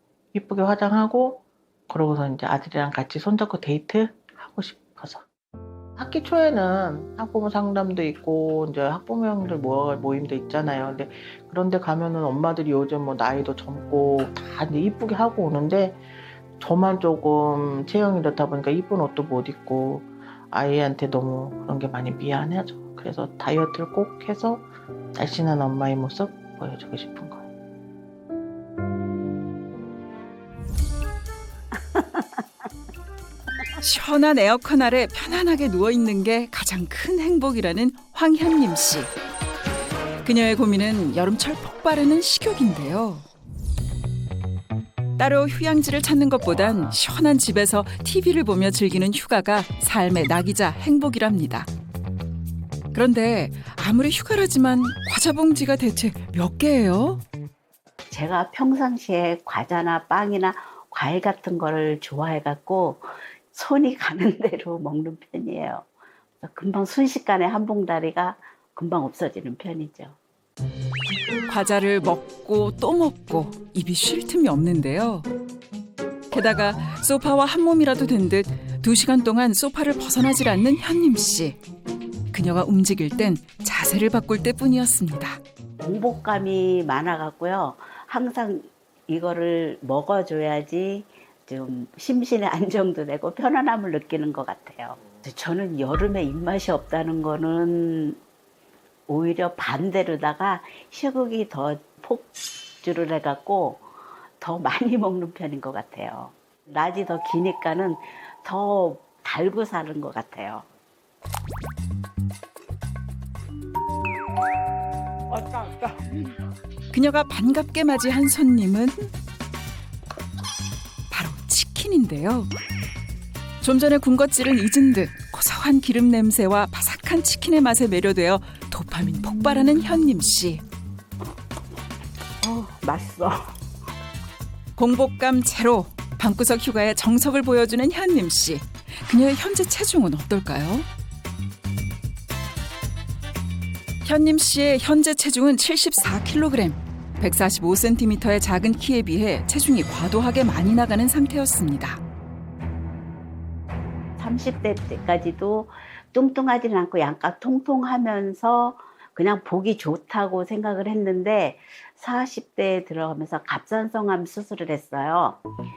이쁘게 화장하고 그러고서 이제 아들이랑 같이 손잡고 데이트 하고 싶어서 학기 초에는 학부모 상담도 있고 이제 학부모형들 모아 모임도 있잖아요. 근데 그런데 가면은 엄마들이 요즘 뭐 나이도 젊고 다 이제 이쁘게 하고 오는데 저만 조금 체형이 이렇다 보니까 이쁜 옷도 못 입고 아이한테 너무 그런 게 많이 미안하죠. 그래서 다이어트를 꼭 해서 날씬한 엄마의 모습 보여주고 싶은 거예요. 시원한 에어컨 아래 편안하게 누워 있는 게 가장 큰 행복이라는 황현님 씨. 그녀의 고민은 여름철 폭발하는 식욕인데요. 따로 휴양지를 찾는 것보단 시원한 집에서 TV를 보며 즐기는 휴가가 삶의 낙이자 행복이랍니다. 그런데 아무리 휴가라지만 과자 봉지가 대체 몇 개예요? 제가 평상시에 과자나 빵이나 과일 같은 거를 좋아해 갖고 손이 가는 대로 먹는 편이에요. 금방 순식간에 한 봉다리가 금방 없어지는 편이죠. 과자를 먹고 또 먹고 입이 쉴 틈이 없는데요. 게다가 소파와 한 몸이라도 된 듯 두 시간 동안 소파를 벗어나질 않는 현님 씨. 그녀가 움직일 땐 자세를 바꿀 때뿐이었습니다. 공복감이 많아갖고요. 항상 이거를 먹어줘야지 좀 심신의 안정도 되고 편안함을 느끼는 것 같아요. 저는 여름에 입맛이 없다는 거는 오히려 반대로다가 시국이 더 폭주를 해갖고 더 많이 먹는 편인 것 같아요. 낮이 더 기니까는 더 달고 사는 것 같아요. 그녀가 반갑게 맞이한 손님은 치킨인데요. 좀 전에 군것질은 잊은 듯 고소한 기름 냄새와 바삭한 치킨의 맛에 매료되어 도파민 폭발하는 현님 씨. 어, 맛있어. 공복감 제로 방구석 휴가의 정석을 보여주는 현님 씨. 그녀의 현재 체중은 어떨까요? 현님 씨의 현재 체중은 74kg. 145cm의 작은 키에 비해 체중이 과도하게 많이 나가는 상태였습니다. 30대 때까지도 뚱뚱하지는 않고 약간 통통하면서 그냥 보기 좋다고 생각을 했는데 40대에 들어가면서 갑상선암 수술을 했어요.